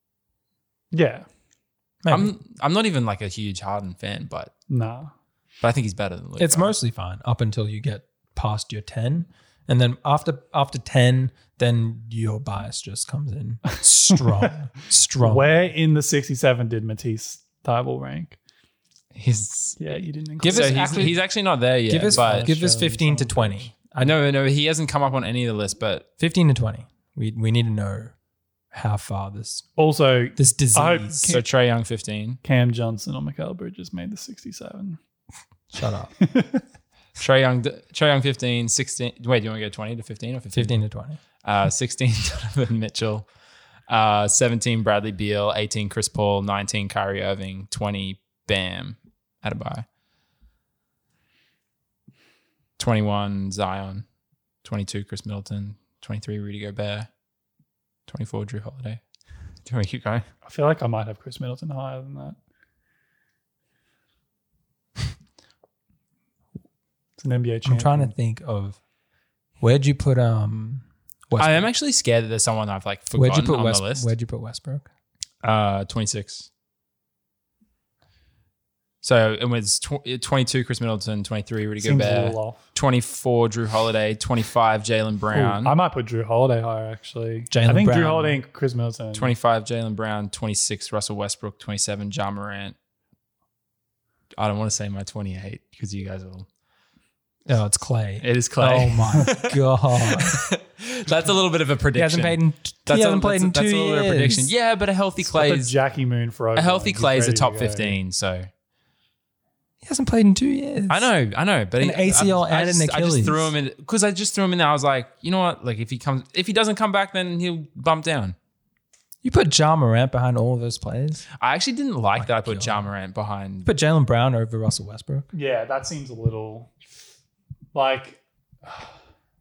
yeah, maybe. I'm I'm not even like a huge Harden fan, but nah. but I think he's better than Luka. it's mostly fine up until you get past your ten, and then after after ten, then your bias just comes in strong, strong. Where in the 67 did Matisse Tybal rank? he's Yeah, you didn't include Give so us he's, actually- he's actually not there yet. give us but give us Shows fifteen to on- twenty. I know no he hasn't come up on any of the list, but Fifteen to twenty. We we need to know how far this Also, this I hope disease. so Trey Young fifteen. Cam Johnson or Mikael Bridges made the 67. Shut up. Trey Young, Trey Young 15, 16. Wait, do you want to go 20 to 15 or 15? Fifteen to twenty. Uh, 16, Donovan Mitchell. Uh, 17, Bradley Beal. 18, Chris Paul. 19, Kyrie Irving. 20, Bam. Adebayo. 21, Zion. 22, Chris Middleton. 23, Rudy Gobert. 24, Drew Holiday. Do we keep going? I feel like I might have Chris Middleton higher than that. It's an NBA champion. I'm trying to think of where'd you put um I Westbrook? am actually scared that there's someone I've like forgotten Where'd you put on West, the list. Where'd you put Westbrook? Uh, 26. So it was tw- 22 Chris Middleton, 23 Rudy Seems a Gobert, little off. 24 Drew Holiday, 25 Jalen Ooh, Brown, I might put Drew Holiday higher actually. Jalen I think Drew Brown. Holiday and Chris Middleton. 25 Jalen Brown, 26 Russell Westbrook, 27 John Morant. I don't want to say my 28 because you guys will. Oh, it's Clay. It is Clay. Oh my god. that's a little bit of a he prediction. hasn't played in that's he a, hasn't played that's, in a- that's two a little bit of years. a prediction. Yeah, but a healthy Put Clay's Jackie Moon for a healthy Clay's Clay's a top 15. So He hasn't played in two years. I know, I know, but An he- ACL I, I and an just, I just Achilles. threw him in because I just threw him in there. I was like, you know what? Like if he comes, if he doesn't come back, then he'll bump down. You put Ja Morant behind all of those players. I actually didn't like that. I put God. Ja Morant You behind. put Jalen Brown over Russell Westbrook. Yeah, that seems a little like